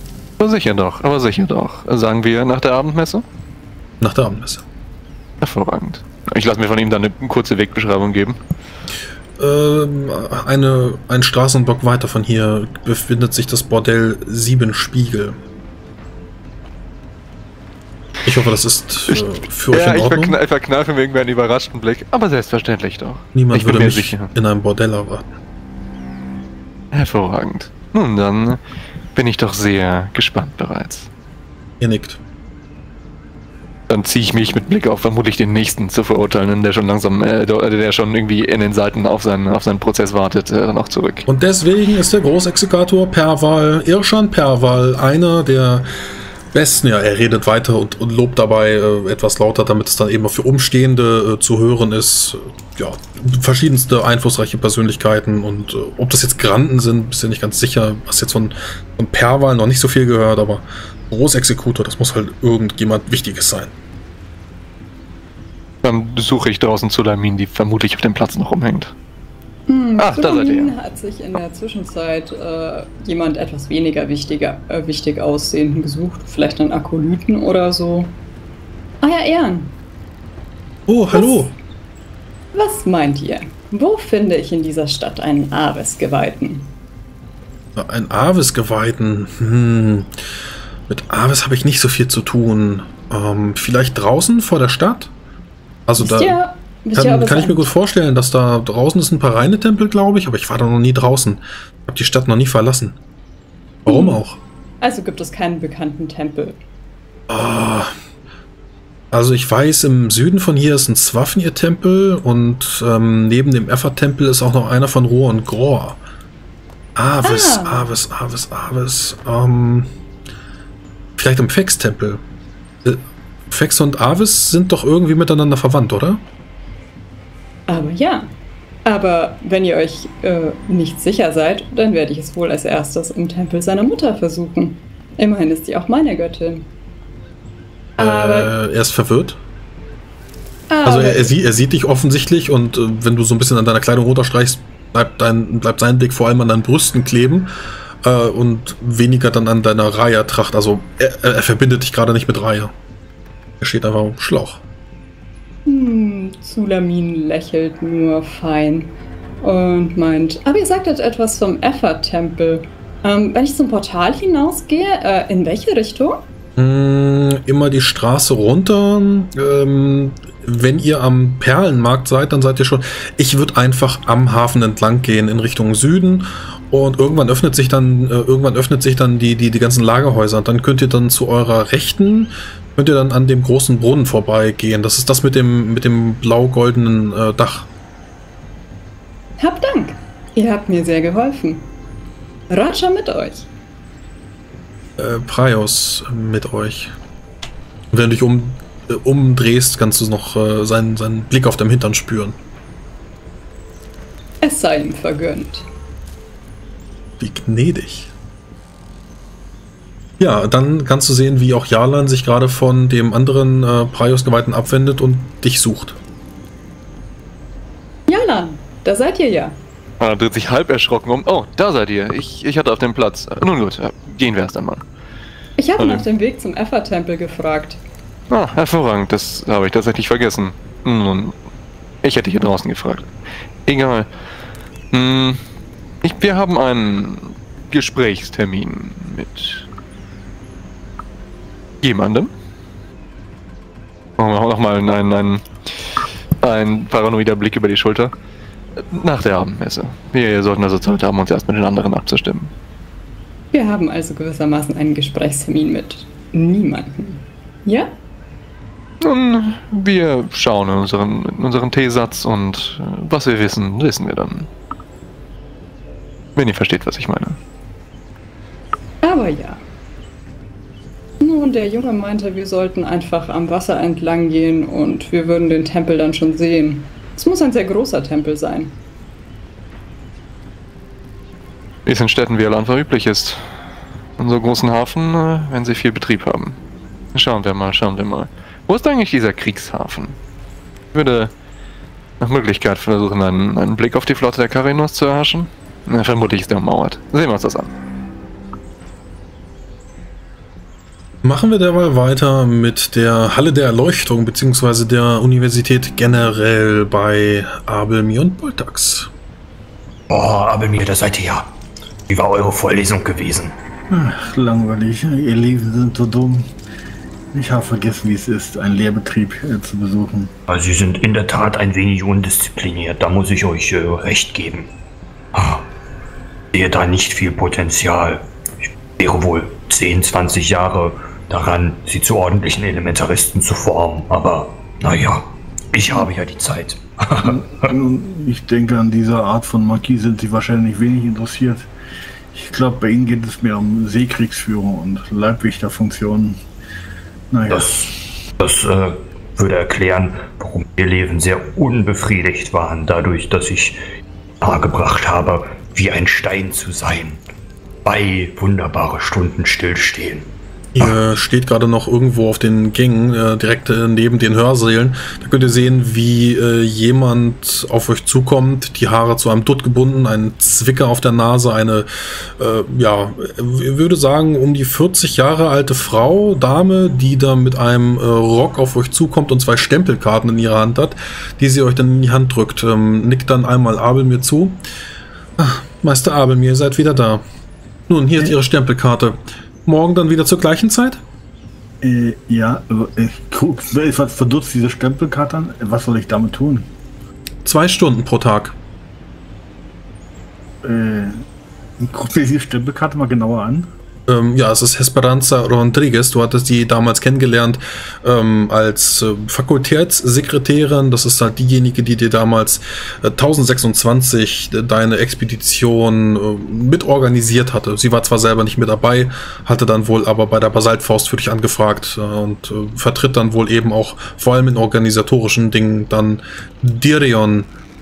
Aber sicher doch, aber sicher doch. Sagen wir nach der Abendmesse? Nach der Abendmesse. Hervorragend. Ich lasse mir von ihm dann eine kurze Wegbeschreibung geben. Ähm, eine, ein Straßenblock weiter von hier befindet sich das Bordell Siebenspiegel. Ich hoffe, das ist für, für euch ja, in Ordnung. Ja, ich verkneife mir irgendwie einen überraschten Blick, aber selbstverständlich doch. Niemand ich würde mich sicher. in einem Bordell erwarten. Hervorragend. Nun, dann bin ich doch sehr gespannt bereits. Ihr nickt. Dann ziehe ich mich mit Blick auf vermutlich den nächsten zu verurteilen, der schon langsam, äh, der schon irgendwie in den Seiten auf seinen, auf seinen Prozess wartet, äh, auch zurück. Und deswegen ist der Großexekutor Perwal, Irschan Perwal, einer der besten. Ja, er redet weiter und, und lobt dabei äh, etwas lauter, damit es dann eben auch für Umstehende äh, zu hören ist. Ja, verschiedenste einflussreiche Persönlichkeiten und äh, ob das jetzt Granden sind, bist ja nicht ganz sicher. Hast jetzt von, von Perwal noch nicht so viel gehört, aber Großexekutor, das muss halt irgendjemand Wichtiges sein. Dann suche ich draußen Sulamin, die vermutlich auf dem Platz noch rumhängt. Hm, Ach, da seid ihr. hat sich in der Zwischenzeit äh, jemand etwas weniger wichtiger, äh, wichtig aussehenden gesucht. Vielleicht einen Akolyten oder so. Ah ja, Ehren. Oh, hallo. Was, was meint ihr? Wo finde ich in dieser Stadt einen Aves-Geweihten? Ein Aves-Geweihten? Hm. Mit Aves habe ich nicht so viel zu tun. Ähm, vielleicht draußen vor der Stadt? Also Wisst da. Ihr, Kann, kann ich mir gut vorstellen, dass da draußen ist ein paar reine Tempel, glaube ich, aber ich war da noch nie draußen. Ich habe die Stadt noch nie verlassen. Warum hm. auch? Also gibt es keinen bekannten Tempel. Oh, also ich weiß, im Süden von hier ist ein Swafnir-Tempel und ähm, neben dem Effa-Tempel ist auch noch einer von Rohr und Gror. Avis, ah. Avis, Avis, Avis. Ähm, vielleicht im Fex-Tempel. Äh, Fex und Avis sind doch irgendwie miteinander verwandt, oder? Aber ja. Aber wenn ihr euch äh, nicht sicher seid, dann werde ich es wohl als erstes im Tempel seiner Mutter versuchen. Immerhin ist sie auch meine Göttin. Aber äh, er ist verwirrt. also er, er, sieht, er sieht dich offensichtlich und äh, wenn du so ein bisschen an deiner Kleidung runterstreichst, bleibt, dein, bleibt sein Blick vor allem an deinen Brüsten kleben äh, und weniger dann an deiner Raya-Tracht. Also er, er, verbindet dich gerade nicht mit Raya. Er steht einfach am Schlauch. Hm, Zulamin lächelt nur fein und meint, aber ihr sagtet etwas vom Effort-Tempel. Ähm, wenn ich zum Portal hinausgehe, äh, in welche Richtung? Hm, immer die Straße runter. Ähm, wenn ihr am Perlenmarkt seid, dann seid ihr schon. Ich würde einfach am Hafen entlang gehen in Richtung Süden und irgendwann öffnet sich dann, äh, irgendwann öffnet sich dann die, die, die ganzen Lagerhäuser und dann könnt ihr dann zu eurer Rechten, könnt ihr dann an dem großen Brunnen vorbeigehen. Das ist das mit dem, mit dem blau-goldenen äh, Dach. Hab Dank. Ihr habt mir sehr geholfen. Raja mit euch. Äh, Praios mit euch. Wenn du dich um, äh, umdrehst, kannst du noch äh, seinen, seinen Blick auf dem Hintern spüren. Es sei ihm vergönnt. Wie gnädig. Ja, dann kannst du sehen, wie auch Jalan sich gerade von dem anderen äh, Praios-Geweihten abwendet und dich sucht. Jalan, da seid ihr ja. Er dreht sich halb erschrocken um. Oh, da seid ihr. Ich, ich hatte auf dem Platz. Nun gut, gehen wir erst einmal. Ich habe nach dem Weg zum Effa-Tempel gefragt. Ah, hervorragend. Das habe ich tatsächlich vergessen. Nun, ich hätte hier draußen gefragt. Egal. Hm, ich, wir haben einen Gesprächstermin mit jemandem. Machen wir nochmal einen, einen, einen paranoider Blick über die Schulter. Nach der Abendmesse. Wir sollten also Zeit haben, uns erst mit den anderen abzustimmen. Wir haben also gewissermaßen einen Gesprächstermin mit niemandem. Ja? Nun, wir schauen in unseren, in unseren Teesatz und äh, was wir wissen, wissen wir dann. Wenn ihr versteht, was ich meine. Aber ja. Nun, der Junge meinte, wir sollten einfach am Wasser entlang gehen und wir würden den Tempel dann schon sehen. Es muss ein sehr großer Tempel sein. Wie es in Städten wie Alan üblich ist. In so großen Hafen, äh, wenn sie viel Betrieb haben. Schauen wir mal, schauen wir mal. Wo ist eigentlich dieser Kriegshafen? Ich würde nach Möglichkeit versuchen, einen, einen Blick auf die Flotte der Karinos zu erhaschen. Vermutlich ist er ummauert. Sehen wir uns das an. Machen wir derweil weiter mit der Halle der Erleuchtung bzw. der Universität generell bei Abelmir und Boltax. Boah, Abelmir, da seid ihr ja. Wie war eure Vorlesung gewesen? Ach, langweilig. Ihr Leben sind so dumm. Ich habe vergessen, wie es ist, einen Lehrbetrieb äh, zu besuchen. Also Sie sind in der Tat ein wenig undiszipliniert. Da muss ich euch äh, recht geben. Ah, sehe da nicht viel Potenzial. Ich wäre wohl 10, 20 Jahre daran, sie zu ordentlichen Elementaristen zu formen. Aber naja, ich habe ja die Zeit. ich denke, an dieser Art von Magie sind sie wahrscheinlich wenig interessiert. Ich glaube, bei ihnen geht es mehr um Seekriegsführung und Leibwächterfunktionen. Naja. Das, das äh, würde erklären, warum ihr Leben sehr unbefriedigt waren, dadurch, dass ich nahegebracht habe, wie ein Stein zu sein. Bei wunderbare Stunden stillstehen. Ihr steht gerade noch irgendwo auf den Gängen, äh, direkt äh, neben den Hörsälen. Da könnt ihr sehen, wie äh, jemand auf euch zukommt, die Haare zu einem Dutt gebunden, einen Zwicker auf der Nase, eine, äh, ja, ich würde sagen, um die 40 Jahre alte Frau, Dame, die da mit einem äh, Rock auf euch zukommt und zwei Stempelkarten in ihrer Hand hat, die sie euch dann in die Hand drückt. Ähm, nickt dann einmal Abel mir zu. Ach, Meister Abel, mir seid wieder da. Nun, hier ist Ihre Stempelkarte. Morgen dann wieder zur gleichen Zeit? Äh, ja, ich guck, verdutzt diese Stempelkarte an. Was soll ich damit tun? Zwei Stunden pro Tag. Äh, guck mir die Stempelkarte mal genauer an. Ähm, ja, es ist Esperanza Rodriguez. Du hattest die damals kennengelernt ähm, als äh, Fakultätssekretärin. Das ist halt diejenige, die dir damals äh, 1026 deine Expedition äh, mitorganisiert hatte. Sie war zwar selber nicht mit dabei, hatte dann wohl aber bei der Basaltfaust für dich angefragt äh, und äh, vertritt dann wohl eben auch vor allem in organisatorischen Dingen dann Dirion